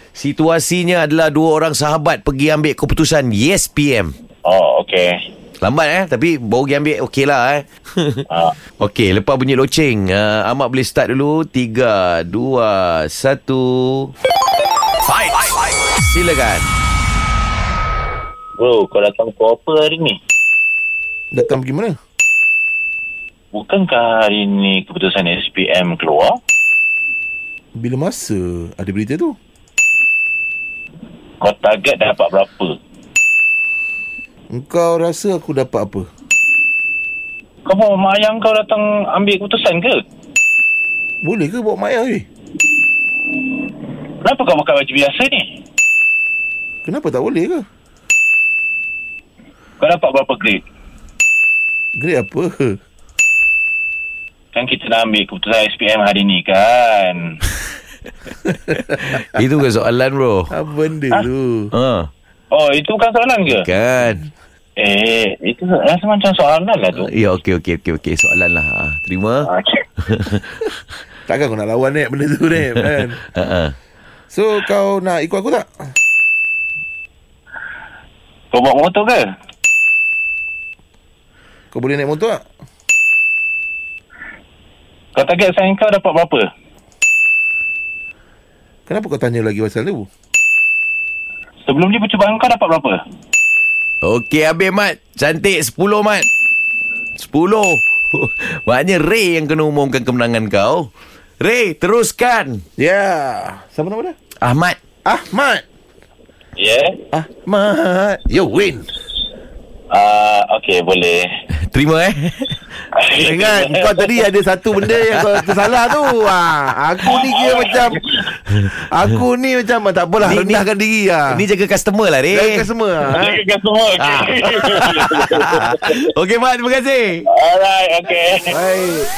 situasinya adalah dua orang sahabat pergi ambil keputusan Yes PM. Oh, okey. Lambat eh, tapi baru pergi ambil okey lah eh. Ah, okey, lepas bunyi loceng. Uh, Ahmad boleh start dulu. Tiga, dua, satu. Fight! Silakan. bro, kau datang ke apa hari ni? Datang pergi mana? Bukankah hari ni keputusan SPM keluar? Bila masa ada berita tu? Kau target dapat berapa? Engkau rasa aku dapat apa? Kau bawa mak ayah kau datang ambil keputusan ke? Boleh ke bawa Maya eh? weh? Kenapa kau pakai baju biasa ni? Kenapa tak boleh ke? Kau dapat berapa grade? Grade apa? Kan kita dah ambil keputusan SPM hari ni kan? Itu bukan soalan bro. Apa benda tu? Ha, Oh, itu bukan soalan ke? kan. Eh, itu rasa macam soalan lah tu. Ah, Ya, okey, okey, okey, okey. Soalan lah. Ha, terima. Okey. Takkan kau nak lawan Nep benda tu Nep kan? Ha, ha. So kau nak ikut aku tak? Kau bawa motor ke? Kau boleh naik motor tak? Kau target sains kau dapat berapa? Kenapa kau tanya lagi pasal tu? Sebelum ni percubaan kau dapat berapa? Okey habis Mat Cantik 10 Mat 10 Maknanya Ray yang kena umumkan kemenangan kau Ray teruskan Ah, Ya. Yeah. Siapa nama dia? Ahmad Ahmad. Ya. Yeah. Ahmad. You win. Uh, okey, boleh. Terima eh Ingat kau tadi ada satu benda yang kau tersalah tu. Ha, aku ni kira macam aku ni macam ah, tak apalah Ni- ni- rendahkan diri ah. Ini jaga customer lah Jaga Ray semua ah. Okay, guys semua. Okay. Ah. Okey Mat terima kasih Alright, okay. Baik.